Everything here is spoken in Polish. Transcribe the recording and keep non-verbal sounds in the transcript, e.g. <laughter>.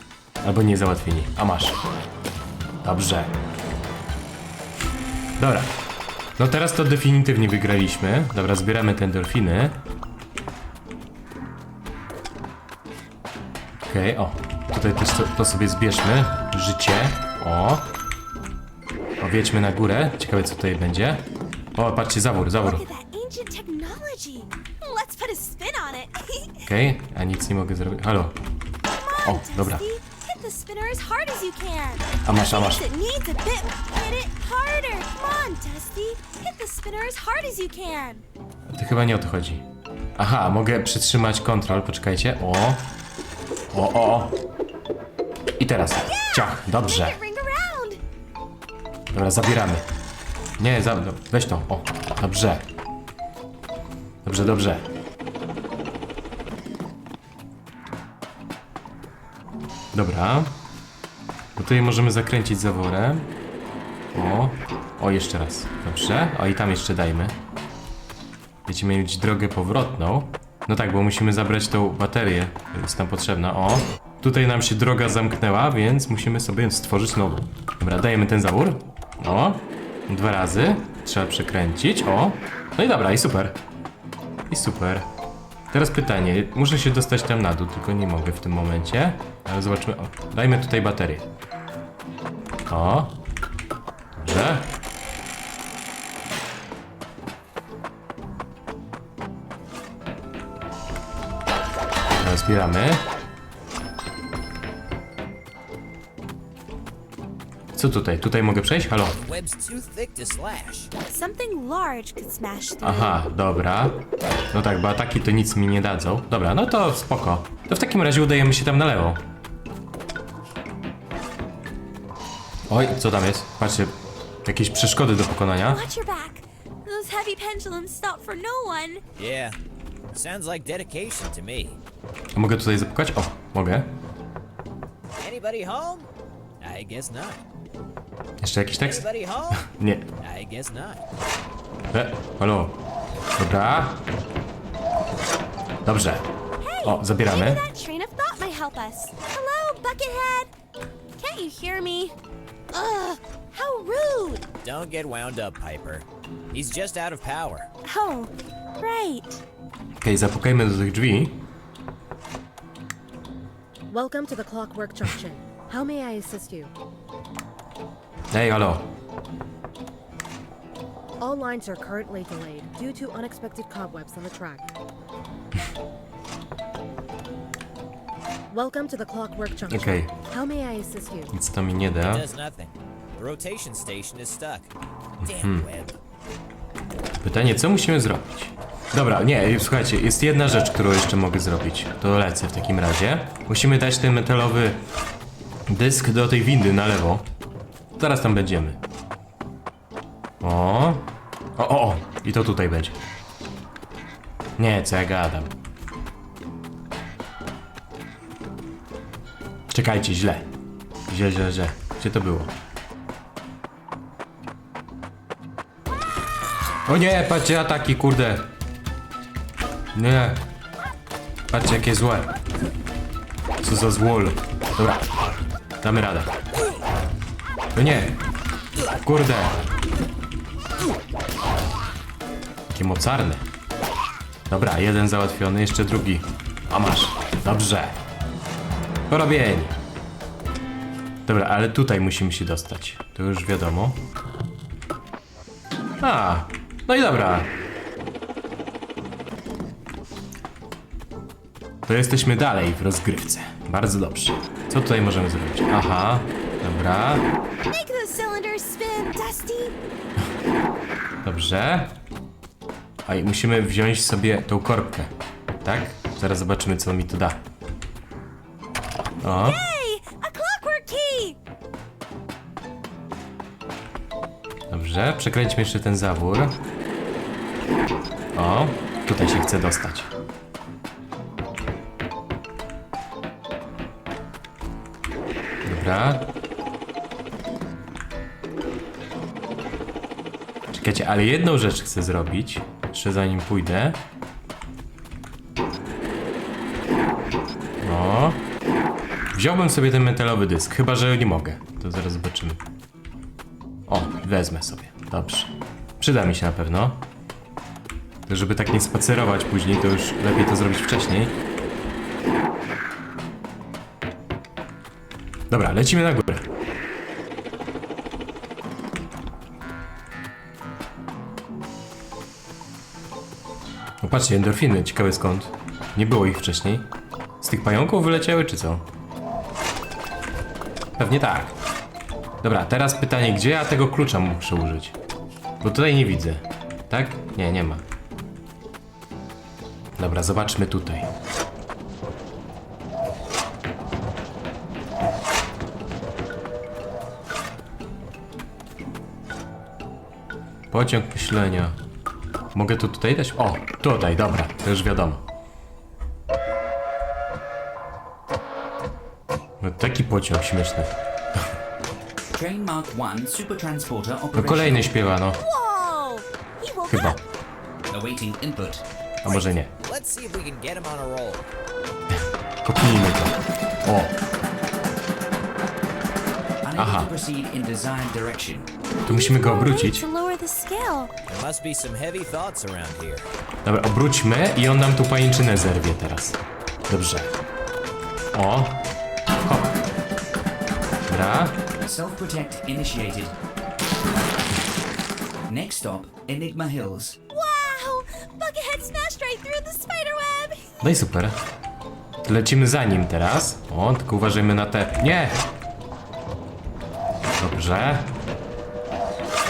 Albo nie załatwieni. A masz. Dobrze. Dobra. No teraz to definitywnie wygraliśmy. Dobra, zbieramy te endorfiny. Okej, o. Tutaj też to, to sobie zbierzmy. Życie. O. O, wiedźmy na górę. Ciekawe co tutaj będzie. O, patrzcie, zawór, zawór. Let's put a. <laughs> Okej, nic nie mogę zrobić. Halo. O, dobra. Spinner as hard as you can. A masz, a masz. It needs a bit. Hit it harder. Come on, Dusty. Hit the spinner as hard as you can. To chyba nie o to chodzi. Aha, mogę przytrzymać kontrol, poczekajcie. O. O, o, o. I teraz. Ciach, dobrze. Make it ring around. Dobra, zabieramy. Nie, za, weź to. O, dobrze. Dobrze, dobrze. Dobra. Tutaj możemy zakręcić zaworem. O, o, jeszcze raz. Dobrze. O, i tam jeszcze dajmy. Będziemy mieć drogę powrotną. No tak, bo musimy zabrać tą baterię, jest nam potrzebna. O, tutaj nam się droga zamknęła, więc musimy sobie stworzyć nową. Dobra, dajemy ten zawór. O, dwa razy. Trzeba przekręcić. O, no i dobra, i super. I super. Teraz pytanie. Muszę się dostać tam na dół, tylko nie mogę w tym momencie. Ale zobaczymy. O, dajmy tutaj baterię. O, dobrze. Zbieramy. Co tutaj? Tutaj mogę przejść? Halo? Something large could smash through. Aha, dobra. No tak, bo ataki to nic mi nie dadzą. Dobra, no to spoko. To w takim razie udajemy się tam na lewo. Oj, co tam jest? Patrzcie, jakieś przeszkody do pokonania. Watch your back. Those heavy pendulums stop for no one. Yeah. Sounds like dedication to me. A mogę tutaj zapukać? O, mogę. Anybody home? I guess not. Jeszcze jakiś tekst? <laughs> Nie. E, halo. Dobra. Dobrze. O, zabieramy. Don't get wound up, Piper. He's just out of power. Oh, right. Okej, zapukajmy do tych drzwi. Welcome to the Clockwork Junction. How may I assist you? Ej, halo. All lines are currently delayed due to unexpected cobwebs on the track. Welcome to the Clockwork Junction. Okej. How may I assist you? Nic to mi nie da. Does nothing. The rotation station is stuck. Damn web. Pytanie, co musimy zrobić? Dobra, nie, słuchajcie, jest jedna rzecz, którą jeszcze mogę zrobić. To lecę w takim razie. Musimy dać ten metalowy dysk do tej windy na lewo. Zaraz tam będziemy. O. O, o, o. I to tutaj będzie. Nie, co ja gadam. Czekajcie, źle. Źle, źle, źle. Gdzie to było? O nie, patrzcie ataki, kurde. Nie. Patrzcie jakie złe. Co za złol. Dobra. Damy radę. No nie. Kurde. Jakie mocarne. Dobra, jeden załatwiony, jeszcze drugi. A masz. Dobrze. Porobień. Dobra, ale tutaj musimy się dostać. To już wiadomo. A, no i dobra. To jesteśmy dalej w rozgrywce. Bardzo dobrze. Co tutaj możemy zrobić? Aha, dobra, Make those cylinders spin, Dusty. dobrze. A i musimy wziąć sobie tą korbkę, tak? Zaraz zobaczymy, co mi to da. O, Hey, a clockwork key! dobrze. Przekręćmy jeszcze ten zawór. O, tutaj się chce dostać. Dobra. Czekajcie, ale jedną rzecz chcę zrobić. Jeszcze zanim pójdę. O. Wziąłbym sobie ten metalowy dysk, chyba że nie mogę. To zaraz zobaczymy. O, wezmę sobie. Dobrze. Przyda mi się na pewno. To żeby tak nie spacerować później, to już lepiej to zrobić wcześniej. Dobra, lecimy na górę. Patrzcie, endorfiny, ciekawe skąd. Nie było ich wcześniej. Z tych pająków wyleciały, czy co? Pewnie tak. Dobra, teraz pytanie, gdzie ja tego klucza muszę użyć? Bo tutaj nie widzę. Tak? Nie, nie ma. Dobra, zobaczmy tutaj. Pociąg myślenia. Mogę to tutaj dać? O, tutaj, dobra, to już wiadomo. No, taki pociąg śmieszny. Train Mark 1 Super Transporter No operational. kolejny śpiewa, no. Whoa! He woke Chyba. up. Awaiting input. A może nie. Let's see if we can get him on a roll. Kopnijmy to. O, Unable Aha. to proceed in desired direction. tu musimy go obrócić. The scale. There must be some heavy thoughts around here. Dobra, obróćmy i on nam tu pajęczynę zerwie teraz. Dobrze. O. Hop. Dobra. Self-protect initiated. Next stop, Enigma Hills. Wow! Buckethead smashed right through the spider web. No i super. Lecimy za nim teraz. O, tylko uważajmy na te... Nie! Dobrze.